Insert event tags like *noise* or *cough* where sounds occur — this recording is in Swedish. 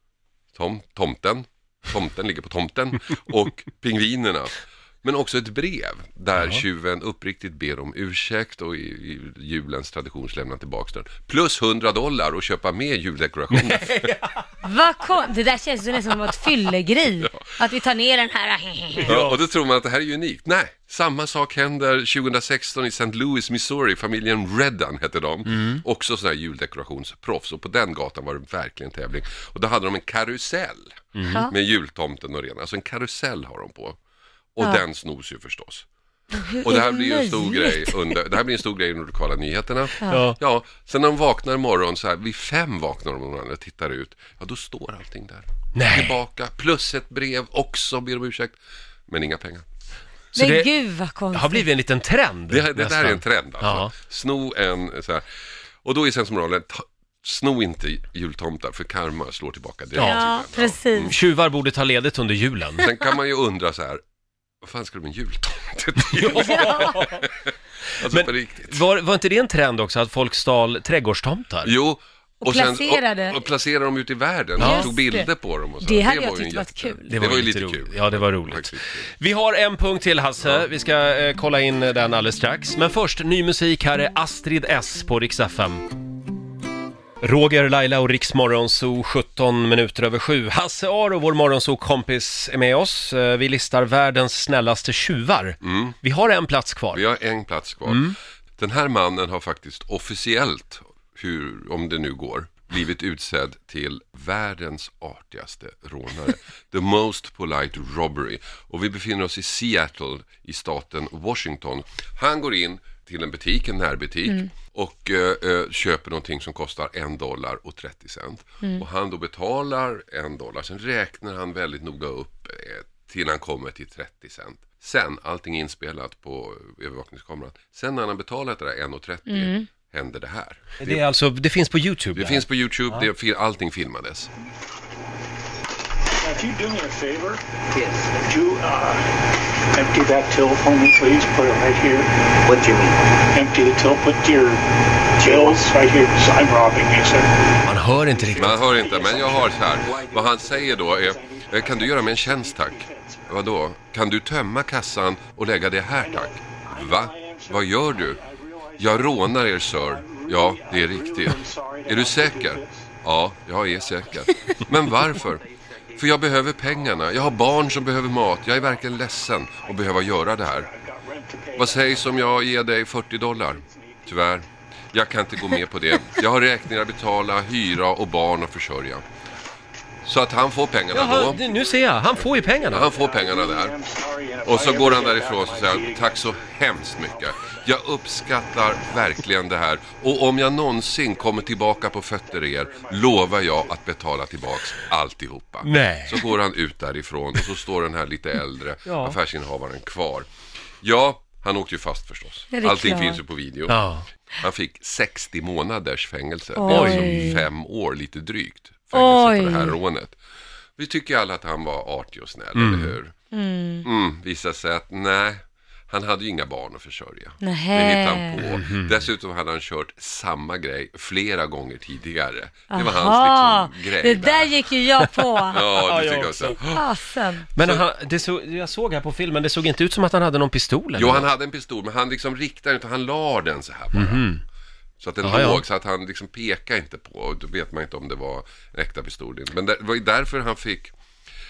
tom, tomten, tomten ligger på tomten och pingvinerna. Men också ett brev där tjuven uppriktigt ber om ursäkt och i, i julens tradition lämnar tillbaka den. Plus 100 dollar och köpa med juldekorationer. Vad kon... Det där känns ju nästan som ett *laughs* fyllegrej. Att vi tar ner den här. Ja, och då tror man att det här är unikt. Nej, samma sak händer 2016 i St. Louis, Missouri. Familjen Redden hette de. Också sådana här juldekorationsproffs. Och på den gatan var det verkligen tävling. Och då hade de en karusell Ja. med jultomten och rena. Alltså en karusell har de på. Och den snos ju förstås. Hur Och det här är blir ju en stor möjligt? grej under, det här blir en stor grej under de lokala nyheterna. Ja. Ja, sen när de vaknar imorgon så här, vid fem vaknar de om morgonen och tittar ut. Ja, då står allting där. Nej. Tillbaka, plus ett brev också, ber om ursäkt. Men inga pengar. Så Men det- gud vad Det har konstigt. blivit en liten trend. Det, här- det där nästan. är en trend alltså. Ja. Sno en så här. Och då är sensmoralen, ta- sno inte jultomtar för karma slår tillbaka direkt. Ja, till en. precis. Tjuvar borde ta ledigt under *laughs* julen. Sen kan man ju undra så här, vad fan ska du med en jultomte till? alltså Men- på riktigt. Var, var inte det en trend också att folk stal trädgårdstomtar? Jo, Och placerade. och, och placerade dem ute i världen Ja. och tog bilder på dem och så. Det hade jag var ju tyckt en varit kul. Det var, ju lite kul. Ja, det var roligt. Faktiskt. Vi har en punkt till Hasse, vi ska eh, kolla in den alldeles strax. Men först, ny musik. Här är Astrid S på Rix FM. Roger, Laila och Rix Morgonzoo, 17 minuter över sju. Hasse Aro, vår Morgonzoo-kompis, är med oss. Eh, Vi listar världens snällaste tjuvar. Mm. Vi har en plats kvar. Vi har en plats kvar. Den här mannen har faktiskt officiellt, hur, om det nu går, blivit utsedd till världens artigaste rånare. The most polite robbery. Och vi befinner oss i Seattle i staten Washington. Han går in till en butik, en närbutik och eh, eh, köper någonting som kostar en dollar och 30 cent. Och han då betalar en dollar, sen räknar han väldigt noga upp eh, till han kommer till 30 cent. Sen, allting är inspelat på övervakningskameran. Sen när han har betalat det där 1,30 händer det här. Det, är alltså, det finns på YouTube. Det här. finns på YouTube, det, fi- allting filmades. Now, if you do me a favor, Yes. would you uh, empty that till for me, please? Put it right here. What do you mean? Empty the till. Put your bills right here. So I'm robbing you, sir. Man hör inte riktigt. Man hör inte, men jag har så här. Vad han säger då är, eh, kan du göra mig en tjänst tack? Vadå? Kan du tömma kassan och lägga det här tack? Va? Vad gör du? Jag rånar er sir. Ja, det är riktigt. Är du säker? Ja, jag är säker. Men varför? För jag behöver pengarna. Jag har barn som behöver mat. Jag är verkligen ledsen att behöva göra det här. Vad sägs om jag ger dig 40 dollar? Tyvärr, jag kan inte gå med på det. Jag har räkningar att betala, hyra och barn att försörja. Så att han får pengarna Jaha, då. det- nu ser jag. Han får ju pengarna. Han får pengarna där. Och så går han därifrån och säger tack så hemskt mycket. Jag uppskattar verkligen det här. Och om jag någonsin kommer tillbaka på fötter er lovar jag att betala tillbaks alltihopa. Nej. Så går han ut därifrån och så står den här lite äldre Ja. affärsinnehavaren kvar. Ja, han åkte ju fast förstås. Ja, det är Allting klart. finns ju på video. Ja. Han fick 60 månaders fängelse. Det är Oj. alltså fem år, lite drygt, fängelse för det här Oj. rånet. Vi tycker ju alla att han var artig och snäll, eller hur? Mm. visar sig att nej, han hade ju inga barn att försörja. Det Nähä. hittade han på. Mhm. Dessutom hade han kört samma grej flera gånger tidigare. Det var Aha, hans liksom, grej. det där gick ju jag på. *laughs* Ja, Ja, det jag tycker jag också. också. Fasen. Men han, det så, jag såg här på filmen, det såg inte ut som att han hade någon pistol eller? Jo, han hade en pistol, men han liksom riktade inte, han la den så här bara. Så att den Mhm. Ja, ja. låg, så att han liksom pekade inte på, och då vet man inte om det var en äkta pistol. Men det var ju därför han fick,